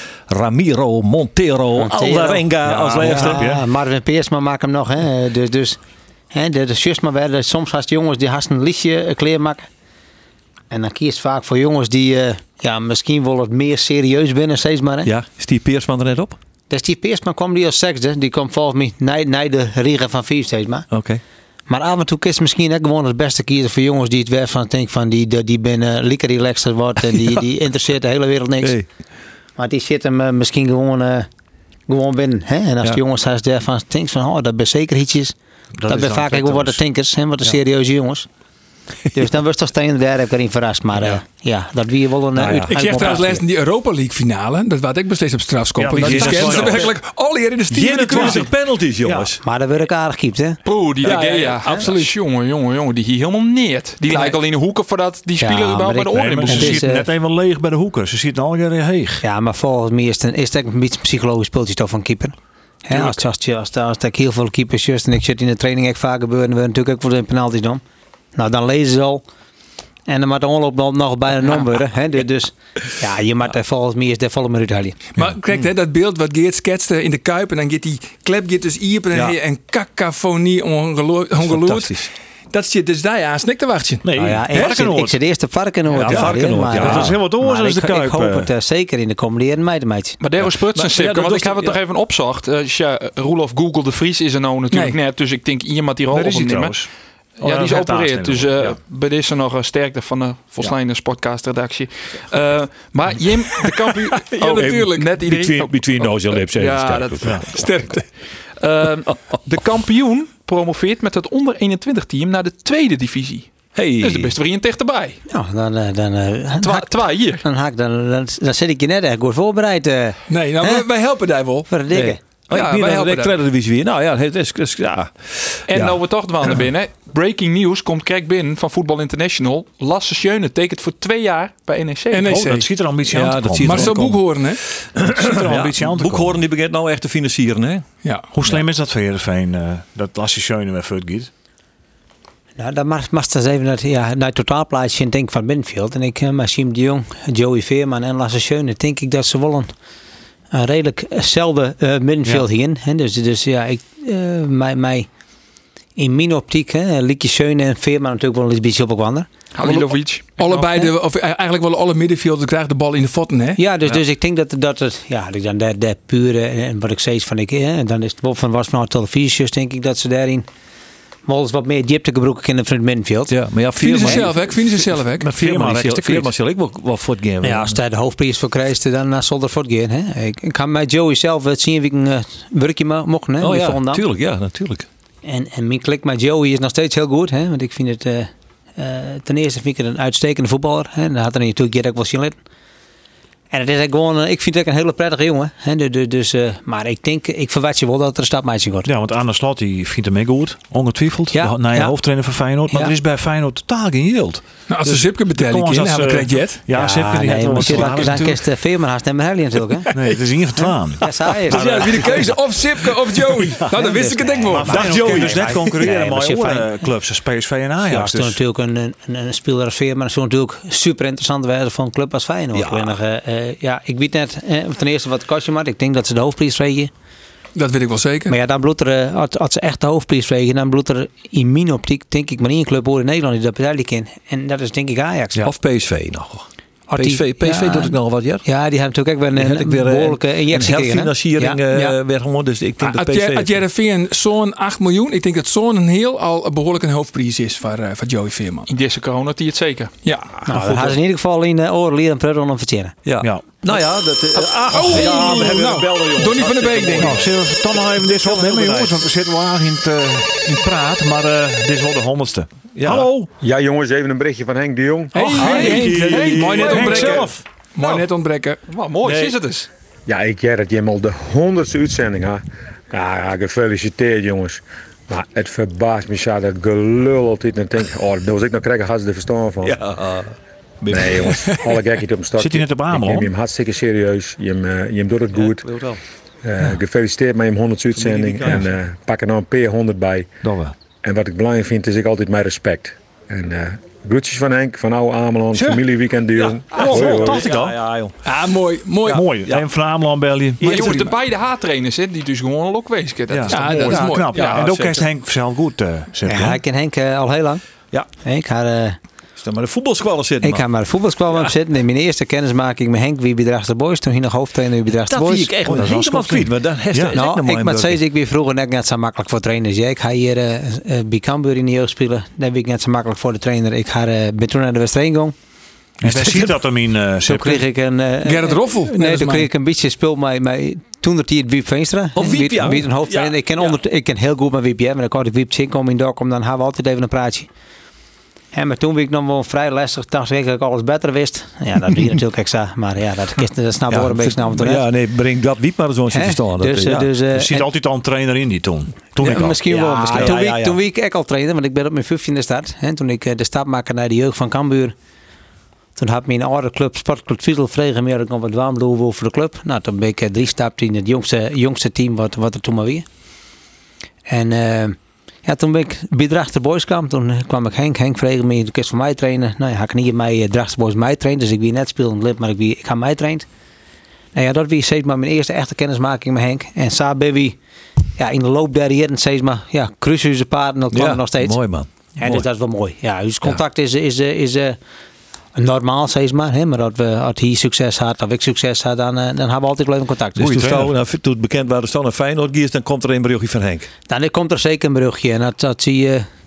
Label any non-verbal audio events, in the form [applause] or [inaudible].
Ramiro, Montero, Montero. Alvarenga als laatste. Ja, Marvin Peersma maakt hem nog. Hè. Dus, dus hè, de, de zus maar werden. Soms had jongens die haast een liedje eh, kleermaken. En dan kiest vaak voor jongens die eh, ja, misschien wel het meer serieus binnen steeds maar. Hè. Ja, is die Peersman er net op? Dus die Peersma kwam die als zesde. Die kwam volgens mij na, na de Riga van vier steeds maar. Oké. Maar af en toe kiest misschien ook gewoon het beste kiezen voor jongens die het werk van denk van die, die, die binnen lekker relaxed wordt. En die, die interesseert de hele wereld niks. Hey. Maar die zit hem eh, misschien gewoon, eh, gewoon binnen. Hè? En als Ja. de jongens daar daarvan denkt van, oh, dat ben zeker ietsjes. Dat, is ben dan vaak ook wel wat de Tecto's. tinkers, hè, wat de serieuze jongens. dus dan was toch Steen daar heb ik erin verrast. Maar eh, ja. dat wie wel een eh, uit- Ik zeg uitkomst. trouwens les in die Europa League finale. Dat waar ik besteed op strafskop. Ja, en dat precies. kennen ze Ja. werkelijk al hier in de stier. in de kruising. 24 penalties, jongens. Maar dat werd ik aardig kiept, hè? Poeh, die Ja, De Gea, ja, ja, absoluut. Jongen, jongen, jongen, die hier helemaal neert. Die lijkt al in de hoeken voordat die speler maar überhaupt bij de ik- oren Nee, in maar moest ze Het is, zitten. zitten eh, net eenmaal leeg bij de hoeken. Ze zitten al jaren heeg. Ja, maar volgens mij is het, een- is het ook een beetje een psychologisch speeltje toch van keeper. Hè, als, als, als, als ik heel veel keepers just en ik zit in de training ook vaak gebeuren, we natuurlijk ook voor de penalties dan. Nou, dan lezen ze al. En dan moet de onloop nog- nog bijna nom worden. Hè? Dus- Dus ja, je moet er volgens mij is de volle minuut halen. Maar kijk, Hmm. hè, dat beeld wat Geert schetste in de Kuip. En dan gaat die klep gaat dus hier. En Ja. dan een cacophonie ongelooflijk. Fantastisch. Dat zit dus daar aan snik te wachten. Nee, Nou ja, ik, Varkenoord. zit, ik zit eerst op Varkenoord. Ja, te halen, Varkenoord, maar, ja. eh, Dat is heel wat anders maar als de ik- Kuip, Ik hoop eh. het eh, zeker in de komende meidenmeid. Maar Dero Spruts Maar- en ja, Sipke, dat want ik was- heb het ja. nog even opzocht. Eh, tja, Roelof Google de Vries is er nou natuurlijk Nee. net, dus ik denk iemand die rol Daar is hij opnemen. trouwens. ja, die is dat heeft opereerd. Dus aansteen eh, nog, bij deze nog een sterkte van de volslijnde sportcastredactie. Eh, maar Jim, de kampioen... [laughs] Ja, natuurlijk. Net iedereen. Between, between nose and lips. even ja, sterk. dat, Ja. Sterkte. Ehm, de kampioen promoveert met het onder 21 team naar de tweede divisie. Hey. Dus de beste drieën dichterbij. Nou, dan, eh, dan, eh, dan, Twa, haak- twa hier. dan, haak- dan, dan, dan zit ik je net echt goed voorbereid. eh Nee, nou, Hè? wij, wij helpen daar wel. voor de dikke. Nee. Oh, Ja, ja, ik wij ben aan helpen de daar. Eredivisie weer. Nou ja, het is, is- ja. En Ja. nou we toch wel naar binnen. Breaking news komt krek binnen van Voetbal International. Lasse Schöne tekent voor twee jaar bij E NEC. NEC. Oh, dat ziet er ambitie Ja, aan te dat komen. ziet er Maar zo'n Welkom. boekhoorn, hè? ziet er al ja. een beetje aan te komen. Boekhoorn die begint nou echt te financieren, hè? Ja. Hoe slim is dat voor Heerenveen? eh dat Lassie Schöne met Furtgiet. Nou, dan mag, mag ze eens even naar, ja, naar het totaalplaatje en denk van Benfield. En ik, eh, maar Siem de Jong, Joey Veerman en Lasse Schöne, denk ik dat ze wel een, een redelijk zelden eh, middenveld hierin. Hè? Dus, dus ja, ik, eh, mij, mij, in mijn optiek, hè, Liekje Schöne en Veerman natuurlijk wel een beetje op elkaar. Halilovic. Allebei, de, of eh, eigenlijk wel alle middenvelders krijgen de bal in de voeten, hè? Ja, dus, dus ik denk dat, dat het, ja, dat ik dan daar, daar pure, en wat ik steeds van, ik, hè, dan is het wel van was vanuit televisie, denk ik dat ze daarin wel eens wat meer diepte gebruiken kunnen van het middenveld. Ja, maar ja, Vinden ze Veerman- zelf, hè? Ik Vinden ze zelf, hè? Maar Veerman, Veerman zal- is de Veerman zal ik wel, wel voortgaan. Ja, als hij de hoofdprijs voor krijgt, dan uh, zal er voortgaan. Hè. Ik, ik kan met Joey zelf het zien wie ik een eh, werkje ma- mocht. Hè, oh bij ja, Volendam. natuurlijk, ja, natuurlijk. En, en mijn klik met Joey is nog steeds heel goed. Hè? Want ik vind het... eh, eh, ten eerste vind ik het een uitstekende voetballer. Hè? En Dat had hij natuurlijk Gerrit ook wel zien litten. En het is eigenlijk gewoon... eh, ik vind het ook een hele prettige jongen. Hè? Du- du- Dus, eh, maar ik denk... Ik verwacht je wel dat er een stapmeisje wordt. Ja, want Arne Slot die vindt hem heel goed. Ongetwijfeld. Ja, Ja, nou ja, ja. hoofdtrainer van Feyenoord. Maar Ja. er is bij Feyenoord totaal geen yield. Nou, als ze Zipke betalen, Kom dan eens als, hebben we eh, [laughs] krediet. Ja, ze hebben nee, niet maar helemaal shit, dan, dan natuurlijk. kist eh, Veerman haast en Mahelli natuurlijk. [laughs] Hè? Nee, het is in ieder geval twaalf. Ja, saai is. Dus ja, wie de keuze? Of Zipke of Joey. Nou, dan wist ik het denk wel. Maar Dacht Joey dus net Nee, concurreren maar met ze andere fijn- clubs als PSV en Ja, als Ajax. toen Dus. natuurlijk een, een, een- een speler als Veerman. Dat zou natuurlijk super interessant werden voor een club als Feyenoord. Ja, ja ik weet net eh, ten eerste wat het kostje maar. Ik denk dat ze de hoofdprijs wegen. Dat weet ik wel zeker. Maar ja, dan bloedt er, eh, als, als ze echt de hoofdprijs wegen, dan bloedt er in mijn optiek, denk ik, maar één club hoor in Nederland die dat duidelijk in. En dat is denk ik Ajax. Of PSV nog. Had die- PSV, PSV ja, doet ik nog wat, ja. Ja, die hebben natuurlijk ook weer Dan een, heb ik weer eh, behoorlijke injectie een gekregen, hè? herfinanciering Ja, Nou, eh, ja. Ah, weer gewoon. Dus ik denk Maar dat Had jij- PSV... had Jereveen zo'n 8 miljoen? Ik denk dat zo'n heel al behoorlijk een hoofdprijs is voor, eh, voor Joey Veerman. In deze corona die het zeker. Ja. Nou, dan gaan ze in ieder geval in de oren leren en Predon om verteren. ja. Ja. Nou ja, dat... eh, ah, Oh, ja, we hebben nou, een belder, jongens. Donny van der Beek, denk ik. Nou, zullen we toch nog even dit soort nemen, jongens? Want we zitten wel aardig in het, eh, in het praat, maar eh, dit is wel de honderdste. Ja. Hallo! Ja, jongens, even een berichtje van Henk de Jong. Hey, hey, hey, hey, mooi net Henk ontbreken. zelf. Mooi net ontbreken. Wat mooi is het dus. Ja, ik jij dat Jim al de honderdste uitzending, hè? Ja, ja, gefeliciteerd, jongens. Maar het verbaast me zo dat gelul altijd. En ik denk, oh, dat was ik nog krijgen, had ze er verstand van. Ja, ah. Nee, [laughs] jongens, alle gekheid op hem start. Zit hij net op Amel, Ik neem hoor? hem hartstikke serieus. Je hem, eh, je hem doet het goed. wil het wel. Eh, Gefeliciteerd met je honderdste uitzending. En eh, pak er nou een P100 bij. Dat wel. En wat ik belangrijk vind, is ik altijd mijn respect. En eh groetjes van Henk, van oude Ameland, familieweekend de Jong. Hoi, hoi. Oh, dacht ik al. Ja, ja, joh. Ah, mooi. Mooi. Mooi. En van Ameland België. Maar Ja, jongens, de prima. beide haattrainers, hè, die dus gewoon al ook wezen kunnen. Dat Ja. is toch Ja, mooi. dat is Ja, mooi. knap. Ja, Ja, en ook zeker. kerst Henk zelf goed, eh zegt Ja, ik ken Henk eh, al heel lang. Ja. Ik had, eh, Stel maar de voetbalsquallen zitten, Ik man. ga maar de voetbalschool op zitten. In mijn eerste kennismaking met Henk wie bedraagt de boys. Toen hij nog hoofdtrainer wie bedraagt de Dat vind boys. ik echt Oh, dat is wel helemaal schokkend. kwijt. Maar dan heeft Ja. hij echt nog nou, maar ik een moet beurtje. steeds, ik weer vroeger net, net zo makkelijk voor trainers. Ja, ik ga hier eh, eh, bij Cambuur in de jeugd spelen. Daar ben ik net zo makkelijk voor de trainer. Ik ga, eh, ben toen naar de wedstrijd gegaan. En wij zien dat hem in eh Toen kreeg ik een... eh, Gerrit Roffel. Nee, Net toen als kreeg mij. ik een beetje speel mij, mij toen dat hij het Wiep Veenstra. Oh, hè, Wiep, ja. een hoofdtrainer. Ja, Ik, ken ja. onder, ik ken heel goed met Wiep, ja. Maar dan kan ik Wiep zien komen in Dokkum, dan hebben we altijd even een praatje. En maar toen ben ik nog wel vrij lastig, dacht ik dat ik alles beter wist. Ja, dat hier natuurlijk extra. Maar ja, dat, is- dat snap ik wel een beetje snel. maar ja, nee, breng dat niet maar zo'n Hè? verstaan. Dus, eh, dus, eh, Er zit en- altijd al een trainer in die toen. Toen ja, ik al. misschien wel. Ja, Misschien. ja, toen, ja, Ik, ja. toen ik ook al trainer, want ik ben op mijn 15e start. Hè, toen ik eh, de stap maakte naar de jeugd van Cambuur. Toen had mijn oude club, Sportclub Viezel, vregen meer ik nog wat warm doen wil voor de club. Nou, toen ben ik eh, drie stapt in het jongste, jongste team wat, wat er toen maar weer. En eh, ja, toen ben ik bij Drachter Boys kwam. Toen eh, kwam ik Henk. Henk vreeg me, je kunt voor mij trainen. Nou ja, had ik niet in mijn eh, Drachter Boys mij trainen. Dus ik wie net speelde in het lid, maar ik, wie, ik had mij trainen. Nou ja, dat wie steeds maar mijn eerste echte kennismaking met Henk. En Saar Baby, ja, in de loop der jaren steeds maar, ja, cruisen ze paarden, dat kwam er nog steeds. mooi man. Hè, dus dat is wel mooi. Ja, dus contact is, is, eh, is eh, normaal, steeds maar. Hè? Maar dat we, als hij succes had, of ik succes had, dan, eh, dan hebben we altijd blijven contact. Dus Dus toen, toen- Stouw, nou, toen het bekend waren Stan naar Feyenoord geest, dan komt er een berichtje van Henk. dan Nou, komt er zeker een brugje. En als- als hij eh,